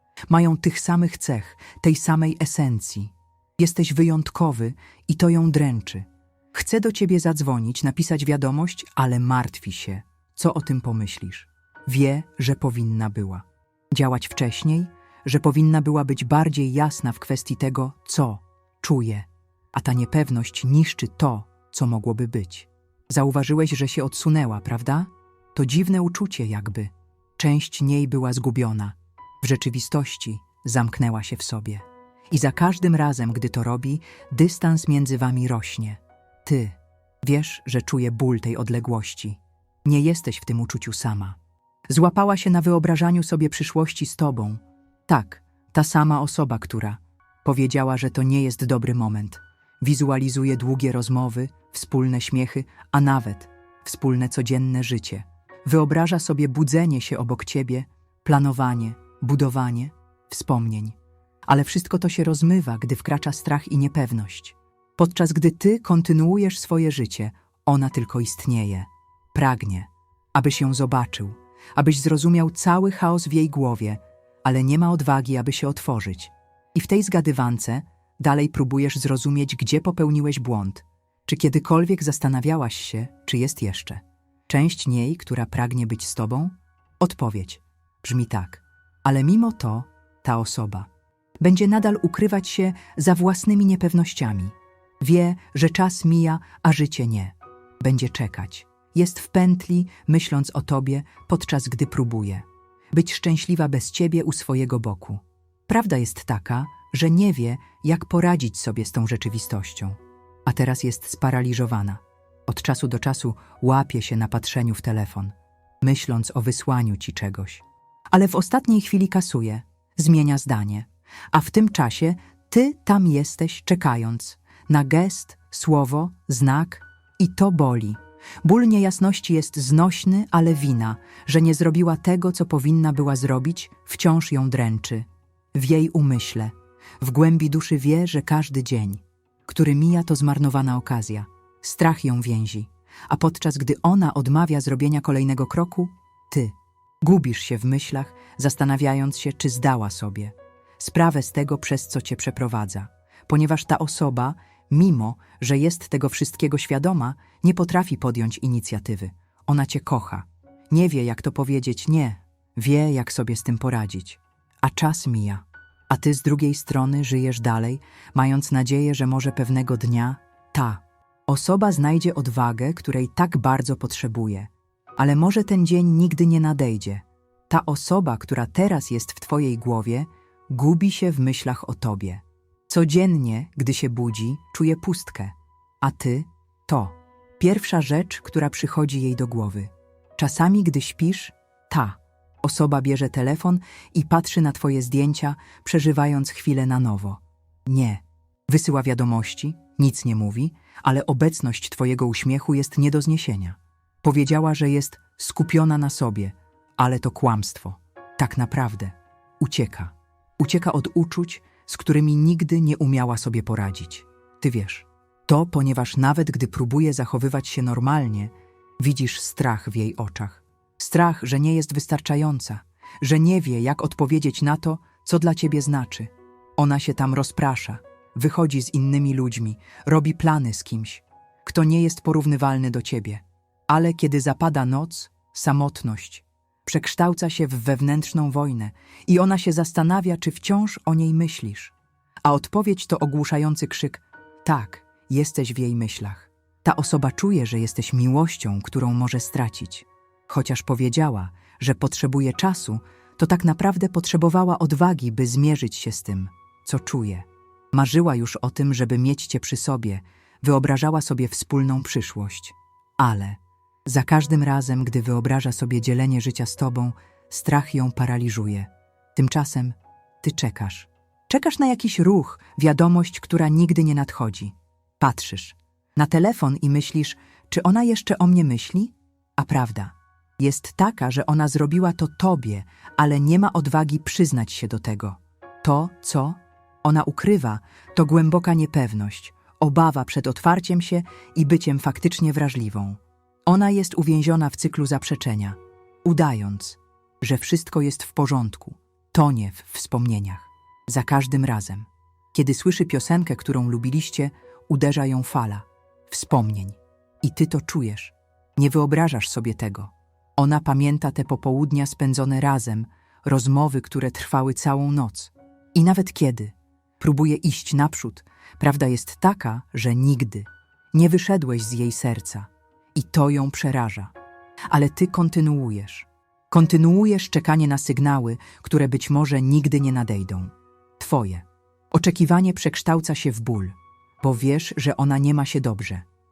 Mają tych samych cech, tej samej esencji. Jesteś wyjątkowy i to ją dręczy. Chce do ciebie zadzwonić, napisać wiadomość, ale martwi się. Co o tym pomyślisz? Wie, że powinna była działać wcześniej, że powinna była być bardziej jasna w kwestii tego, co czuje, a ta niepewność niszczy to, co mogłoby być. Zauważyłeś, że się odsunęła, prawda? To dziwne uczucie, jakby część niej była zgubiona. W rzeczywistości zamknęła się w sobie. I za każdym razem, gdy to robi, dystans między wami rośnie. Ty wiesz, że czuje ból tej odległości. Nie jesteś w tym uczuciu sama. Złapała się na wyobrażaniu sobie przyszłości z tobą. Tak, ta sama osoba, która powiedziała, że to nie jest dobry moment. Wizualizuje długie rozmowy, wspólne śmiechy, a nawet wspólne codzienne życie. Wyobraża sobie budzenie się obok ciebie, planowanie, budowanie wspomnień. Ale wszystko to się rozmywa, gdy wkracza strach i niepewność. Podczas gdy ty kontynuujesz swoje życie, ona tylko istnieje. Pragnie, abyś ją zobaczył, abyś zrozumiał cały chaos w jej głowie, ale nie ma odwagi, aby się otworzyć. I w tej zgadywance dalej próbujesz zrozumieć, gdzie popełniłeś błąd. Czy kiedykolwiek zastanawiałaś się, czy jest jeszcze? Część niej, która pragnie być z tobą? Odpowiedź brzmi tak. Ale mimo to, ta osoba będzie nadal ukrywać się za własnymi niepewnościami. Wie, że czas mija, a życie nie. Będzie czekać. Jest w pętli, myśląc o tobie, podczas gdy próbuje być szczęśliwa bez ciebie u swojego boku. Prawda jest taka, że nie wie, jak poradzić sobie z tą rzeczywistością, a teraz jest sparaliżowana. Od czasu do czasu łapie się na patrzeniu w telefon, myśląc o wysłaniu ci czegoś. Ale w ostatniej chwili kasuje. zmienia zdanie. A w tym czasie ty tam jesteś czekając na gest, słowo, znak i to boli. Ból niejasności jest znośny, ale wina, że nie zrobiła tego, co powinna była zrobić, wciąż ją dręczy. W jej umyśle, w głębi duszy wie, że każdy dzień, który mija, to zmarnowana okazja. Strach ją więzi, a podczas gdy ona odmawia zrobienia kolejnego kroku, ty gubisz się w myślach, zastanawiając się, czy zdała sobie sprawę z tego, przez co cię przeprowadza, ponieważ ta osoba, mimo że jest tego wszystkiego świadoma, nie potrafi podjąć inicjatywy. Ona cię kocha. Nie wie, jak to powiedzieć nie, wie, jak sobie z tym poradzić. A czas mija. A ty z drugiej strony żyjesz dalej, mając nadzieję, że może pewnego dnia ta osoba znajdzie odwagę, której tak bardzo potrzebuje. Ale może ten dzień nigdy nie nadejdzie. Ta osoba, która teraz jest w twojej głowie, gubi się w myślach o tobie. Codziennie, gdy się budzi, czuje pustkę. A ty to pierwsza rzecz, która przychodzi jej do głowy. Czasami, gdy śpisz, ta osoba bierze telefon i patrzy na twoje zdjęcia, przeżywając chwilę na nowo. Nie. Wysyła wiadomości, nic nie mówi, ale obecność twojego uśmiechu jest nie do zniesienia. Powiedziała, że jest skupiona na sobie, ale to kłamstwo. Tak naprawdę ucieka. Ucieka od uczuć, z którymi nigdy nie umiała sobie poradzić. Ty wiesz, to ponieważ nawet gdy próbuje zachowywać się normalnie, widzisz strach w jej oczach. Strach, że nie jest wystarczająca, że nie wie, jak odpowiedzieć na to, co dla ciebie znaczy. Ona się tam rozprasza, wychodzi z innymi ludźmi, robi plany z kimś, kto nie jest porównywalny do ciebie. Ale kiedy zapada noc, samotność przekształca się w wewnętrzną wojnę i ona się zastanawia, czy wciąż o niej myślisz. A odpowiedź to ogłuszający krzyk: tak, jesteś w jej myślach. Ta osoba czuje, że jesteś miłością, którą może stracić. Chociaż powiedziała, że potrzebuje czasu, to tak naprawdę potrzebowała odwagi, by zmierzyć się z tym, co czuje. Marzyła już o tym, żeby mieć cię przy sobie, wyobrażała sobie wspólną przyszłość. Ale za każdym razem, gdy wyobraża sobie dzielenie życia z tobą, strach ją paraliżuje. Tymczasem ty czekasz. Czekasz na jakiś ruch, wiadomość, która nigdy nie nadchodzi. Patrzysz na telefon i myślisz, czy ona jeszcze o mnie myśli? A prawda jest taka, że ona zrobiła to tobie, ale nie ma odwagi przyznać się do tego. To, co ona ukrywa, to głęboka niepewność, obawa przed otwarciem się i byciem faktycznie wrażliwą. Ona jest uwięziona w cyklu zaprzeczenia, udając, że wszystko jest w porządku, tonie w wspomnieniach. Za każdym razem, kiedy słyszy piosenkę, którą lubiliście, uderza ją fala wspomnień. I ty to czujesz. Nie wyobrażasz sobie tego. Ona pamięta te popołudnia spędzone razem, rozmowy, które trwały całą noc. I nawet kiedy próbuje iść naprzód, prawda jest taka, że nigdy nie wyszedłeś z jej serca. I to ją przeraża. Ale ty kontynuujesz. Kontynuujesz czekanie na sygnały, które być może nigdy nie nadejdą. Twoje. Oczekiwanie przekształca się w ból, bo wiesz, że ona nie ma się dobrze,